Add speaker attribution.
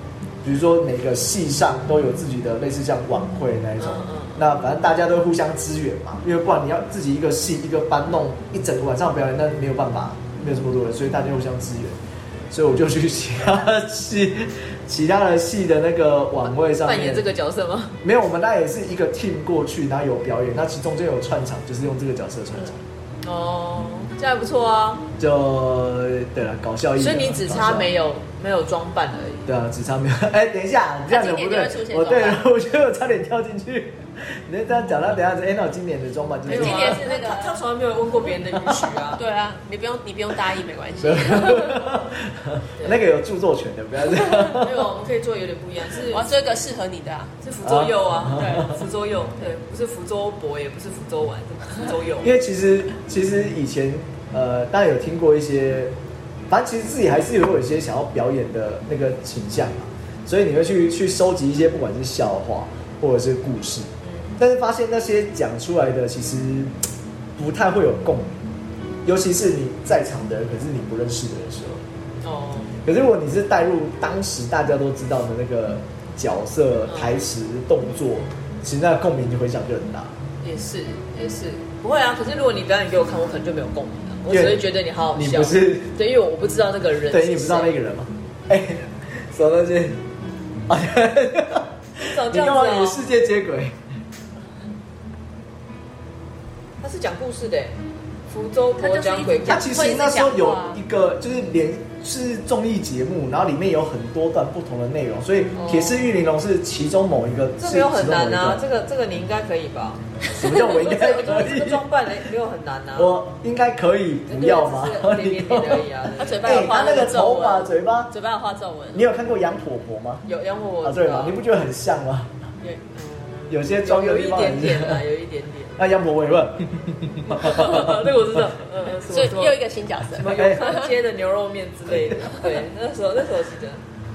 Speaker 1: 比如说每个系上都有自己的类似像晚会那一种，
Speaker 2: 嗯嗯
Speaker 1: 那反正大家都互相支援嘛，因为不然你要自己一个系一个班弄一整个晚上表演，那没有办法，没有这么多人，所以大家互相支援。所以我就去其他系、其他的系的那个晚会上面
Speaker 2: 扮演这个角色吗？
Speaker 1: 没有，我们那也是一个 team 过去，然后有表演，那其中就有串场，就是用这个角色串场，
Speaker 2: 哦，这样还不错啊，
Speaker 1: 就对了，搞笑一
Speaker 2: 所以
Speaker 1: 点嘛。
Speaker 2: 你只差没
Speaker 1: 有。
Speaker 2: 有没有装扮而已，
Speaker 1: 对啊，只差没有。哎、等一下，你这样子
Speaker 3: 他
Speaker 1: 不
Speaker 3: 今年就会出
Speaker 1: 对，
Speaker 3: 现
Speaker 1: 我对
Speaker 3: 装
Speaker 1: 了，我觉得我差点跳进去。你这样讲到，等一下子，哎、那我今年的装扮就是
Speaker 2: 没
Speaker 1: 这
Speaker 2: 有
Speaker 1: 样
Speaker 2: 啊
Speaker 3: 今年是那个
Speaker 2: 他他从来没有问过别人的允许 啊，
Speaker 3: 对啊，你不用你不用答应没关系
Speaker 1: 没，有 那个有著作权的，不要 这样。
Speaker 2: 没有，我们可以做有点不一样，是
Speaker 3: 我要做一个适合你的啊，
Speaker 2: 是福州柚啊，
Speaker 1: 啊
Speaker 2: 对，福州柚，对，不是福州博，也不是福州丸，是福州柚。
Speaker 1: 因为其实其实以前呃，当然有听过一些，反正其实自己还是有有一些想要表演的那个倾向嘛，所以你会去去收集一些不管是笑话或者是故事，但是发现那些讲出来的其实不太会有共鸣，尤其是你在场的人，可是你不认识的人的时候。
Speaker 2: 哦，
Speaker 1: 可是如果你是带入当时大家都知道的那个角色、
Speaker 2: 嗯
Speaker 1: 台词、动作，其实那个共鸣就回响就很大。
Speaker 2: 也是也是，不会啊。可是如果你表演给我看，我可能就没有共鸣了，我只
Speaker 1: 因为
Speaker 2: 会觉得你好好
Speaker 1: 你
Speaker 2: 笑。
Speaker 1: 不是
Speaker 2: 对，因为我不知道那个人，
Speaker 1: 对，你不知道那个，人吗？哎、什么东西？啊，
Speaker 2: 早
Speaker 1: 你
Speaker 2: 这样
Speaker 1: 干
Speaker 2: 子啊
Speaker 1: 嘛与
Speaker 2: 哦。
Speaker 1: 世界接轨？
Speaker 2: 他是讲故事的耶，欸福州
Speaker 3: 它就
Speaker 2: 国
Speaker 3: 是
Speaker 2: 讲
Speaker 3: 一
Speaker 2: 鬼
Speaker 3: 直
Speaker 2: 故
Speaker 1: 它
Speaker 3: 讲
Speaker 2: 事，
Speaker 1: 其实那时候有一个就是连是综艺节目，然后里面有很多段不同的内容，所以
Speaker 2: 哦
Speaker 1: 《铁丝玉玲珑》是其中某一个，
Speaker 2: 这
Speaker 1: 是
Speaker 2: 没有很难啊，
Speaker 1: 其
Speaker 2: 这个这个你应该可以吧？
Speaker 1: 中某一段什么叫我应该
Speaker 2: 我
Speaker 1: 可
Speaker 2: 觉得这个
Speaker 1: 以？
Speaker 2: 装扮没有很难啊，
Speaker 1: 我应该可以不要吗
Speaker 2: 这个？只是
Speaker 1: 你
Speaker 2: 点点点而已啊。
Speaker 3: 他嘴
Speaker 2: 对
Speaker 3: 巴有
Speaker 1: 他
Speaker 3: 画
Speaker 1: 那个
Speaker 3: 皱
Speaker 1: 头发、
Speaker 3: 纹，
Speaker 1: 嘴巴，
Speaker 3: 嘴巴有画皱纹，
Speaker 1: 你有看过杨婆婆吗？
Speaker 2: 有杨火
Speaker 1: 啊，
Speaker 2: 我
Speaker 1: 对嘛，你不觉得很像吗？
Speaker 3: 有
Speaker 1: 有些
Speaker 2: 有
Speaker 1: 妆
Speaker 2: 有
Speaker 1: 的
Speaker 2: 一
Speaker 1: 地方
Speaker 2: 点
Speaker 1: 很像
Speaker 2: 点啊，有一点点。
Speaker 1: 那杨婆婆也问，
Speaker 2: 那个我知道，嗯，
Speaker 3: 所以又一
Speaker 2: 个
Speaker 3: 个新角色
Speaker 2: 什。么永康街的牛肉面之类的，对，那时候那时候记得。